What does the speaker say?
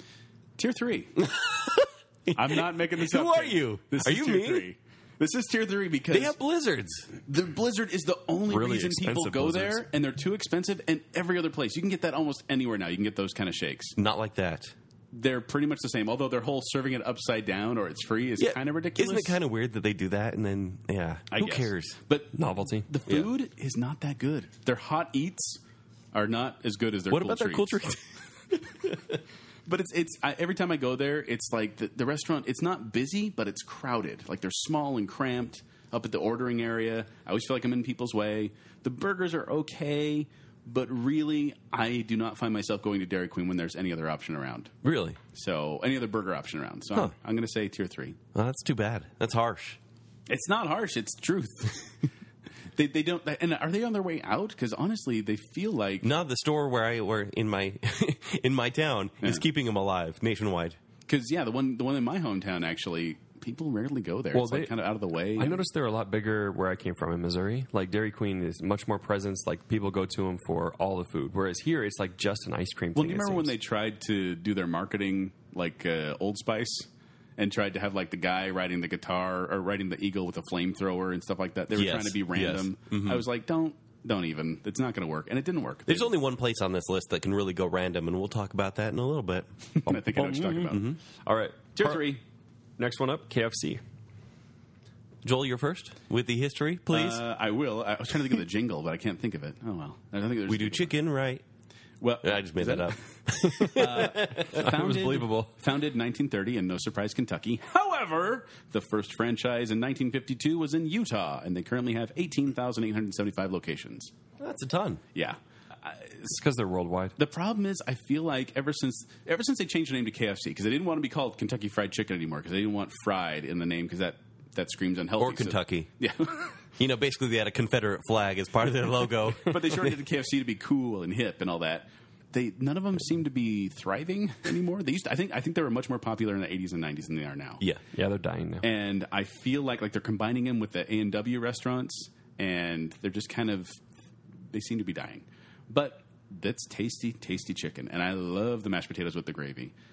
Tier three. I'm not making this Who up. are Kate. you? This Are is you tier me? three. This is tier three because They have blizzards. the Blizzard is the only Really reason people expensive go blizzards. there, and they're too expensive. And every other place, you can get that almost anywhere now. You can get those kind of shakes. Not like that. They're pretty much the same, although their whole serving it upside down or it's free is kind of ridiculous. Isn't it kind of weird that they do that and then, yeah. I Who guess. cares? But Novelty. the food is not that good. Their hot eats are not as good as their. What cool about their treats. cool treats? But it's it's I, every time I go there, it's like the, the restaurant. It's not busy, but it's crowded. Like they're small and cramped up at the ordering area. I always feel like I'm in people's way. The burgers are okay, but really, I do not find myself going to Dairy Queen when there's any other option around. really? So any other burger option around. So I'm, I'm going to say tier three. Well, that's too bad. That's harsh. It's not harsh. It's truth. they they don't. And are they on their way out? Because honestly, they feel like Now the store where I were in my in my town is Yeah. keeping them alive nationwide. Because yeah, the one the one in my hometown actually, people rarely go there. Well, it's like they- kind of out of the way. I noticed they're a lot bigger where I came from in Missouri. Like Dairy Queen is much more presence. Like people go to them for all the food, whereas here it's like just an ice cream. Well, thing, do you it remember when they seems. tried to do their marketing like uh, Old Spice and tried to have like the guy riding the guitar or riding the eagle with a flamethrower and stuff like that? They were Yes. Mm-hmm. trying to be random. I was like, don't, don't even. It's not going to work, and it didn't work. There's only one place on this list that can really go random, and we'll talk about that in a little bit. I think I know what you're talking about. Mm-hmm. All right, Tier Par- three, Next one up, KFC. Joel, you're first with the history, please. Uh, I will. I was trying to think of the jingle, but I can't think of it. Oh well, I don't think there's we do chicken, right? Well, I just made is that up. founded, believable. Founded 1930 in No Surprise, Kentucky. However, the first franchise in 1952 was in Utah, and they currently have 18,875 locations. That's a ton. Yeah. It's because they're worldwide. The problem is, I feel like ever since ever since they changed the name to KFC because they didn't want to be called Kentucky Fried Chicken anymore because they didn't want fried in the name because that that screams unhealthy. Or So- Kentucky. yeah. You know, basically they had a Confederate flag as part of their logo. but they shortened it to KFC to be cool and hip and all that. They none of them seem to be thriving anymore. They used to- I think I think they were much more popular in the 80s and 90s than they are now. yeah. Yeah, they're dying now. and I feel like like they're combining them with the A and W restaurants, and they're just kind of they seem to be dying. But that's tasty, tasty chicken, and I love the mashed potatoes with the gravy,